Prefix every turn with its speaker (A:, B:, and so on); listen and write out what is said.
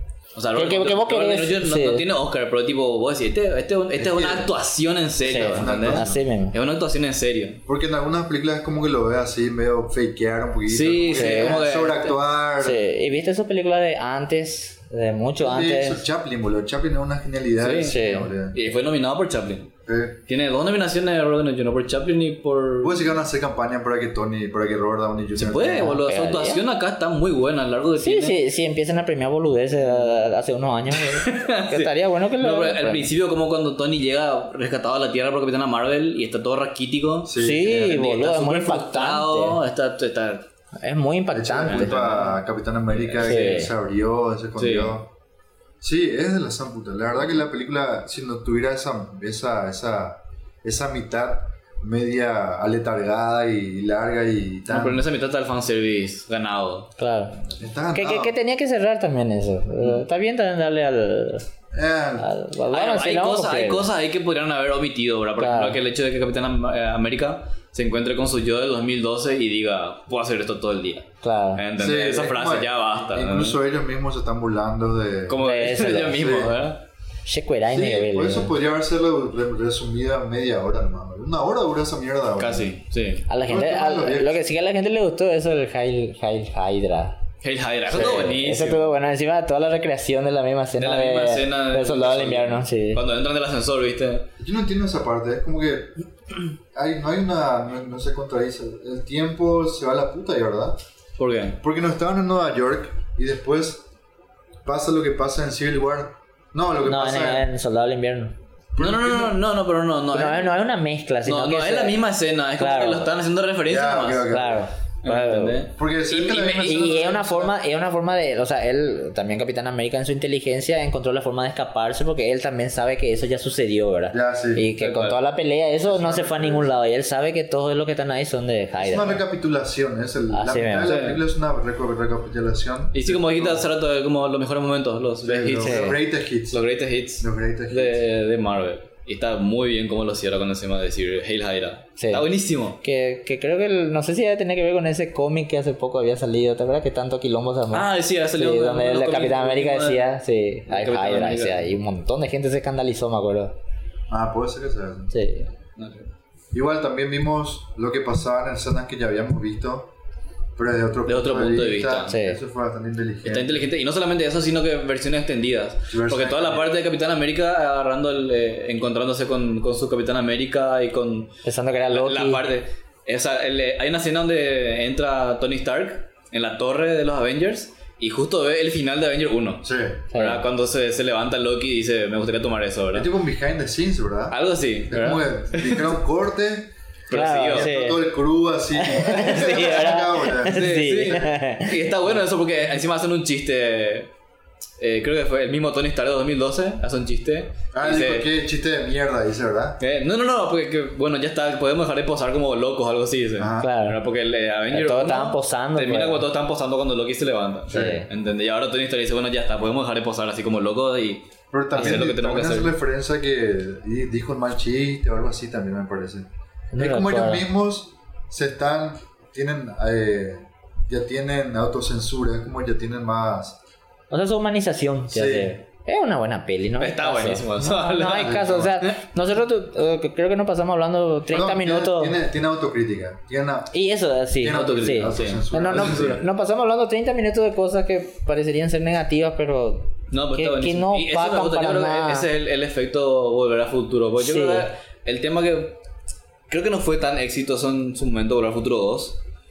A: O sea,
B: Que-
A: Robert-
B: que- que vos
A: Robert
B: querés,
A: Downey Jr. no,
B: sí.
A: no tiene Oscar, pero tipo, vos decís, este, este es un- esta es una actuación en serio,
B: Sí,
A: ¿entendés?
B: Así mismo.
A: Es una actuación en serio.
C: Porque en algunas películas es como que lo ve así, medio fakear un poquito.
A: Sí, sí,
C: como
A: como
C: que
A: que-
C: sobreactuar.
B: Sí, ¿Y viste sus películas de antes? De mucho
C: Sí, eso,
B: antes.
C: Chaplin, boludo. Chaplin es una genialidad.
A: Sí,
C: del cine,
B: sí.
C: boludo.
A: Y fue nominado por Chaplin.
C: Eh,
A: Tiene dos nominaciones de Robert Downey Jr. por Chaplin y por...
C: ¿Puedes llegar a hacer campaña para que Tony, para que Robert Downey Jr.
A: Se puede,
C: tenga-
A: boludo. Su
B: pegaría.
A: actuación acá está muy buena a lo largo de
B: Sí, sí, sí, empiezan a premiar boludeces a- hace unos años. ¿verdad? Que estaría bueno que lo.
A: No, pero al
B: premien.
A: principio como cuando Tony llega rescatado a la Tierra por Capitana Marvel y está todo raquítico.
B: pues. Sí,
A: Eh,
B: boludo, es muy
A: súper
B: impactante.
A: frustrado, Está, está-
B: Es muy
C: Echarle la
B: impactante.
C: culpa a Capitán América que
B: Sí.
C: se abrió, se escondió. Sí. es de la san puta. La verdad que la película, si no tuviera esa, esa, esa, esa mitad media aletargada y larga y
A: no,
C: tan...
A: pero en esa mitad está el fanservice ganado.
B: Claro.
C: está
B: Que,
A: Ah.
B: que-
C: cantado.
B: que tenía que cerrar también eso. Eh, Está bien también darle al.
C: Eh,
A: Ah,
B: al-
A: Hay-
B: bueno, sí,
A: hay,
B: la vamos a
A: cosas, hay
B: hacer.
A: cosas ahí que podrían haber omitido, ¿verdad? Por
B: Claro.
A: ejemplo, que el hecho de que Capitán Am- eh, América se encuentre con su yo del 2012 y diga, puedo hacer esto todo el día.
B: Claro.
A: ¿Entendés?
C: sí,
A: Esa
C: es
A: frase
C: como-
A: ya basta. ¿no?
C: Incluso ellos mismos se están burlando de...
A: como
B: De
A: ellos
B: eso,
A: mismos,
C: sí.
A: ¿verdad?
B: Shekuerai
C: Sí,
B: nivel,
C: por eso
B: eh.
C: podría haber sido re- resumida media hora, nomás. Una hora dura esa mierda. ahora.
A: Casi, sí.
B: A la gente,
C: No, no,
B: al-
C: no, bien.
B: lo que sí que a la gente le gustó es el Hail, Hail Hydra.
A: Hail Hydra, eso estuvo
B: Eh, Eso
A: buenísimo.
B: estuvo bueno. Encima toda la recreación de la misma escena.
A: De la misma escena
B: del Soldado del Invierno, sí.
A: Cuando entran del ascensor, ¿viste?
C: Yo no entiendo esa parte, es como que hay, no hay una, no, no se contradice, el tiempo se va a la puta, y ¿verdad?
A: ¿Por qué?
C: Porque nos estaban en Nueva York y después pasa lo que pasa en Civil War. No, lo que
B: No, en,
C: pasa en...
B: en Soldado del Invierno.
A: No, no, no, no, no, no, pero no, no.
B: No, no,
A: es,
B: es una mezcla, sino
A: no,
B: que
A: no es la
B: se-
A: misma escena, es como
B: Claro.
A: que lo están haciendo referencia
C: Ya,
A: nomás.
C: ok, ok.
B: Claro.
A: ¿Entendés?
C: Porque se ve
A: Y-
C: que la
A: y-
C: misma
A: y-
C: escena
B: Y
C: se-
B: es una forma, es una forma de, o sea, él también Capitán América en su inteligencia encontró la forma de escaparse porque él también sabe que eso ya sucedió, ¿verdad?
C: Ya, sí.
B: y que
A: Tal
B: con
A: cual.
B: toda la pelea eso no se fue a ningún lado y él sabe que todos los que están ahí son de
C: Es una
B: Hydra.
C: recapitulación, es el,
B: Así
C: la
B: mismo.
C: mitad de la
A: Sí.
C: película es una reco- recapitulación.
A: Y sí, como dijiste hace rato, como los mejores momentos, los
C: de
A: best hits,
C: los greatest hits.
A: los greatest hits
C: Los greatest hits.
A: de, de Marvel. Y está muy bien como lo cierra cuando se llama decir Hail Hydra.
B: Sí.
A: Está buenísimo.
B: Que, que creo que el- no sé si debe tener que ver con ese cómic que hace poco había salido, ¿te acuerdas que tanto quilombo se armó?
A: Ah, sí, ha
B: Sí,
A: salido. uno
B: donde
A: de
B: el
A: los
B: de Capitán
A: cómics,
B: América
A: uno de-
B: decía, sí, hay
A: Capitán
B: Hydra,
A: América.
B: decía, y un montón de gente se escandalizó, me acuerdo.
C: Ah, puede ser que sea eso.
B: Sí.
A: No, no.
C: Igual también vimos lo que pasaba en escenas que ya habíamos visto, pero desde otro,
A: De otro punto de vista,
B: sí.
C: Eso fue bastante inteligente.
A: Está inteligente. Y no solamente eso, sino que versiones extendidas.
C: Versiones
A: Porque toda la parte de Capitán América agarrando el, eh, encontrándose con, con su Capitán América y con
B: Pensando que era
A: la-
B: Loki.
A: la parte. esa- el, eh, hay una escena donde entra Tony Stark en la torre de los Avengers y justo ve el final de Avengers 1.
C: Sí.
B: Sí.
A: ¿verdad? Cuando se, se levanta Loki y dice, me gustaría tomar eso,
C: Es
A: ¿verdad?
C: tipo un behind the scenes, ¿verdad?
A: Algo así,
C: Es como
A: ¿verdad?
C: que dijeron corte,
A: Pero
B: Claro,
A: siguió.
B: sí.
C: todo el crew así.
B: Sí, ¿verdad?
C: Cámara.
A: Sí,
B: Sí.
A: sí. Y está bueno eso porque encima hacen un chiste. eh, creo que fue el mismo Tony Stark de 2012. Hace un chiste.
C: Ah,
A: Dice,
C: dijo qué chiste de mierda, dice, ¿verdad?
A: eh, no, no, no, porque que, bueno, ya está, podemos dejar de posar como locos, algo así. dice.
C: Ajá.
B: Claro.
A: Pero Porque el eh, Avenger
B: Todos
A: 1
B: estaban posando,
A: Termina
B: pues.
A: cuando todos están posando cuando Loki se levanta.
B: Sí.
A: ¿Entendés? Y ahora Tony Stark dice, bueno, ya está, podemos dejar de posar así como locos y.
C: Pero también,
A: Hacer lo que tenemos
C: también
A: que
C: hace
A: hacer.
C: referencia que di- dijo un mal chiste o algo así también me parece.
B: No
C: es como ellos
B: recuerdo.
C: mismos se están, tienen, eh, ya tienen autocensura, es como ya tienen más...
B: O sea, su humanización. se
C: Sí.
B: hace. Es una buena peli, ¿no? hay
A: Está
B: caso.
A: buenísimo.
B: No, no hay caso, o sea, nosotros tu- eh, creo que nos pasamos hablando 30
C: Perdón, tiene-
B: minutos.
C: Tiene, tiene autocrítica, tiene, una-
B: Y eso, eh, sí.
C: tiene
B: sí.
C: autocrítica, autocensura.
B: No, no,
C: Autocensura.
B: nos pasamos hablando 30 minutos de cosas que parecerían ser negativas, pero
A: No, pues
B: que,
A: está
B: que
A: buenísimo.
B: no
A: Y eso me
B: pagan
A: gusta, yo
B: para
A: creo que
B: nada.
A: Ese es el, el efecto volver a futuro. Porque
B: Sí.
A: yo creo que el tema que creo que no fue tan exitoso en su momento Volver al Futuro 2.